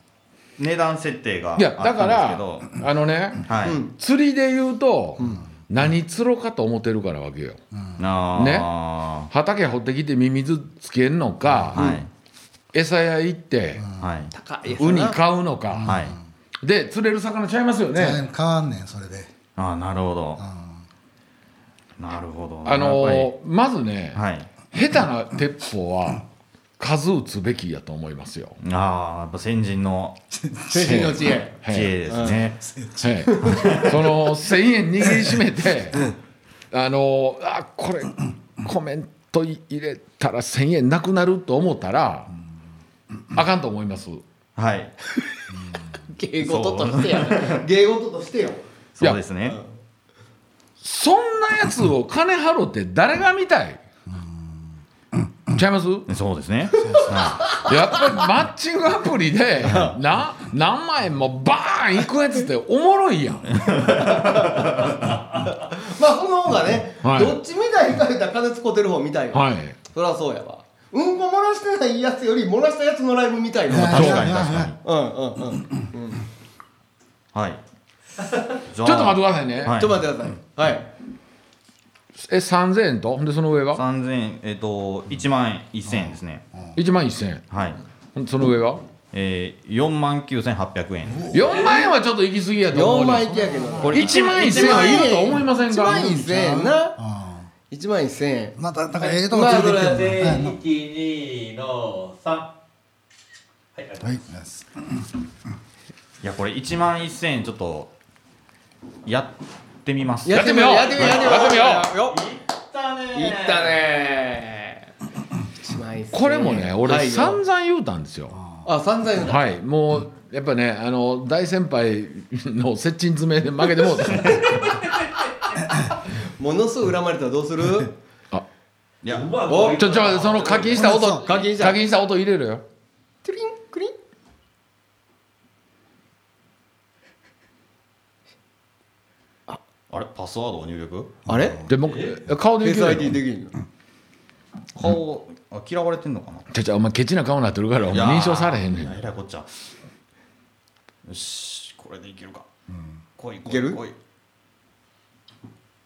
う値段設定があっいやだたかんですけらど、あのねはい。うん釣りで言うと、何釣ろうかと思ってるからわけよなあ、畑掘ってきてミミズつけんのか、はい餌屋行って、はい高いやつウニな買うのか、はい。で釣れる魚ちゃいますよね、全然変わんねんそれでああなるほど。なるほど。あのやっーまずね、ぱりはい。下手な鉄砲は数打つべきやと思いますよ。ああやっぱ先人の先生の知恵はい知恵ですね。はいその1,000円握りしめてあのーあこれコメント入れたら1,000円なくなると思ったらあかんと思います。はい。芸事としてや芸事としてよそうですね。そんなやつを金払って誰が見たいちゃいますそうですね。はやっぱりマッチングアプリ でな何万円もバーンいくやつっておもろいやん。まあその方がね、はいどっちみたいか言たら金使ってる方みたいよ、はいそりゃそうやわうんこ漏らしてないやつより漏らしたやつのライブみたいな確かに確かにうんうんうん、うん、い。 はい。ちょちょっと待ってくださいね。はいちょっと待ってくださいはいえ3000円とほんでその上が三千えっと一万一千円ですね。 1万1000円はい。ほんでその上がえー四万九千八百円。 4万円はちょっと行き過ぎやと思4う万ねいけやけどなこれ1万1000円はいると思いません1万か1000円なあ1万1000円まただからええとこついてきてるもんねではい一二の三。はい。はいいやこれ一万一千円ちょっとやってみます。やってみようやってみようやってみようやってみよたねういった。ね1万1000円これもねは俺い散々言うたんですよあ散々言うたはいもうやっぱねあの大先輩の接近詰めで負けてもうたものすごい恨まれたらどう するいやおちょちょその課金した音課金した課金した音入れるよトゥリンクリンあれパスワードを入力？あれでも顔でいけ ?Face る ID よできるの顔あ嫌われてんのかな。ちゃちゃお前ケチな顔になってるからお前認証されへんねいやんえらいこっちゃ。よしこれでいけるか。来い来いいける来い